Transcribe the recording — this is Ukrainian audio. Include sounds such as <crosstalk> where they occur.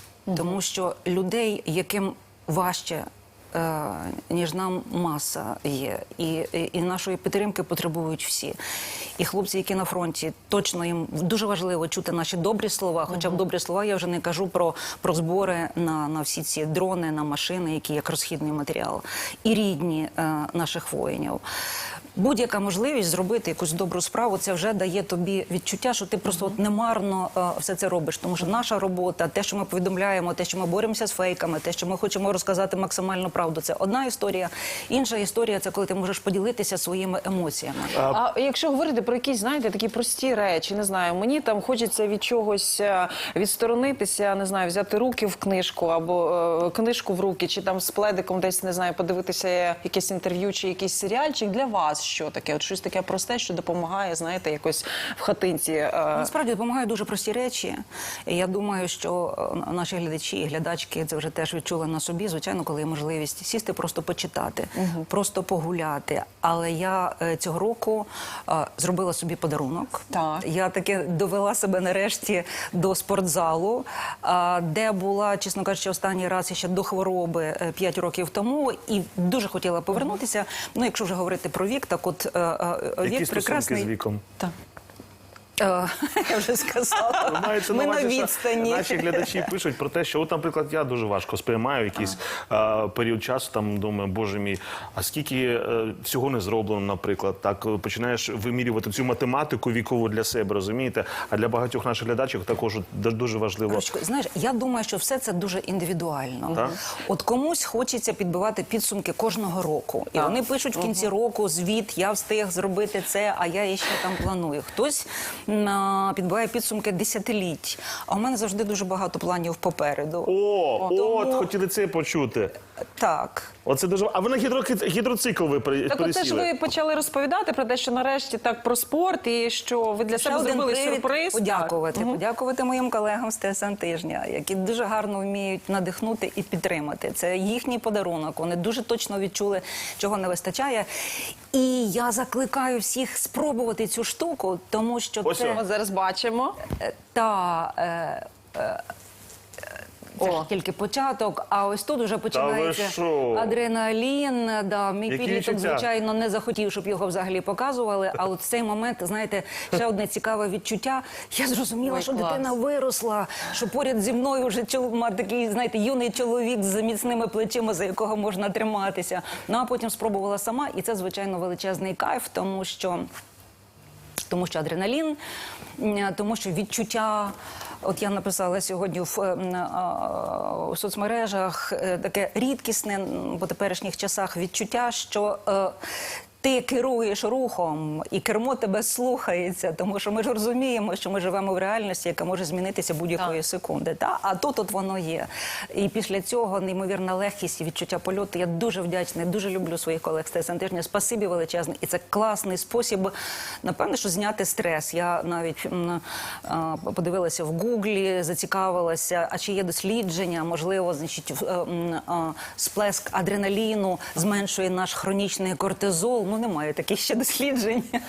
Тому що людей, яким важче, е, ніж нам маса є, і, і, і нашої підтримки потребують всі. І хлопці, які на фронті, точно їм дуже важливо чути наші добрі слова. Хоча б добрі слова я вже не кажу про, про збори на, на всі ці дрони, на машини, які як розхідний матеріал, і рідні е, наших воїнів. Будь-яка можливість зробити якусь добру справу, це вже дає тобі відчуття, що ти просто от немарно е, все це робиш. Тому що наша робота, те, що ми повідомляємо, те, що ми боремося з фейками, те, що ми хочемо розказати максимальну правду, це одна історія. Інша історія це коли ти можеш поділитися своїми емоціями. А якщо говорити про якісь, знаєте, такі прості речі, не знаю, мені там хочеться від чогось е, відсторонитися, не знаю, взяти руки в книжку або е, книжку в руки, чи там з пледиком десь не знаю, подивитися якесь інтерв'ю чи якийсь серіальчик. Для вас що таке? От щось таке просте, що допомагає, знаєте, якось в хатинці. е, Насправді допомагають дуже прості речі. Я думаю, що е, наші глядачі і глядачки це вже теж відчули на собі. Звичайно, коли є можливість сісти, просто почитати, просто погуляти. Але я е, цього року зробила собі подарунок. Так. Я таки довела себе нарешті до спортзалу, е, де була, чесно кажучи, останній раз ще до хвороби 5 років тому, і дуже хотіла повернутися. Ну, якщо вже говорити про вік, так от е, е, Які стосунки прекрасний. з віком? Е, <laughs> Я вже сказала. Маєте Ми на увазі, що відстані. Наші глядачі пишуть про те, що, от, наприклад, я дуже важко сприймаю якийсь е, період часу, там думаю, боже мій, а скільки е, всього не зроблено, наприклад, так е, починаєш вимірювати цю математику вікову для себе, розумієте? А для багатьох наших глядачів також дуже важливо. Ручко, знаєш, я думаю, що все це дуже індивідуально. Так. От комусь хочеться підбивати підсумки кожного року, і вони пишуть в кінці року звіт, я встиг зробити це, а я ще там планую. Хтось підбиває підсумки десятиліть. А у мене завжди дуже багато планів попереду. О, Тому- от хотіли це почути. Так. Оце дуже а ви на гідро- гідроцикл ви при- Так, от теж пересіли? ви почали розповідати про те, що нарешті так про спорт і що ви для Ще себе зробили сюрприз. подякувати, Так. подякувати моїм колегам з ТСН тижня, які дуже гарно вміють надихнути і підтримати. Це їхній подарунок. Вони дуже точно відчули, чого не вистачає. І я закликаю всіх спробувати цю штуку, тому що Ось це. Ми зараз бачимо. е, та. Е, е, це ж тільки початок, а ось тут вже починається адреналін. Да, мій Які підліток, відчуття? звичайно, не захотів, щоб його взагалі показували. А от в цей момент, знаєте, ще одне цікаве відчуття. Я зрозуміла, Ой, що клас. дитина виросла, що поряд зі мною вже чол- такий, знаєте, юний чоловік з міцними плечима, за якого можна триматися. Ну а потім спробувала сама, і це звичайно величезний кайф, тому що тому що адреналін, тому що відчуття. От я написала сьогодні в, е, м, а, у соцмережах е, таке рідкісне по теперішніх часах відчуття, що е, ти керуєш рухом і кермо тебе слухається, тому що ми ж розуміємо, що ми живемо в реальності, яка може змінитися будь-якої секунди. Та? А тут от воно є. І після цього неймовірна легкість і відчуття польоту. Я дуже вдячна, дуже люблю своїх колег з ТСН тижня. Спасибі величезне. І це класний спосіб, напевно, що зняти стрес. Я навіть подивилася в Гуглі, зацікавилася, а чи є дослідження, можливо, значить, е, сплеск адреналіну зменшує наш хронічний кортизол. Ну немає таких ще досліджень.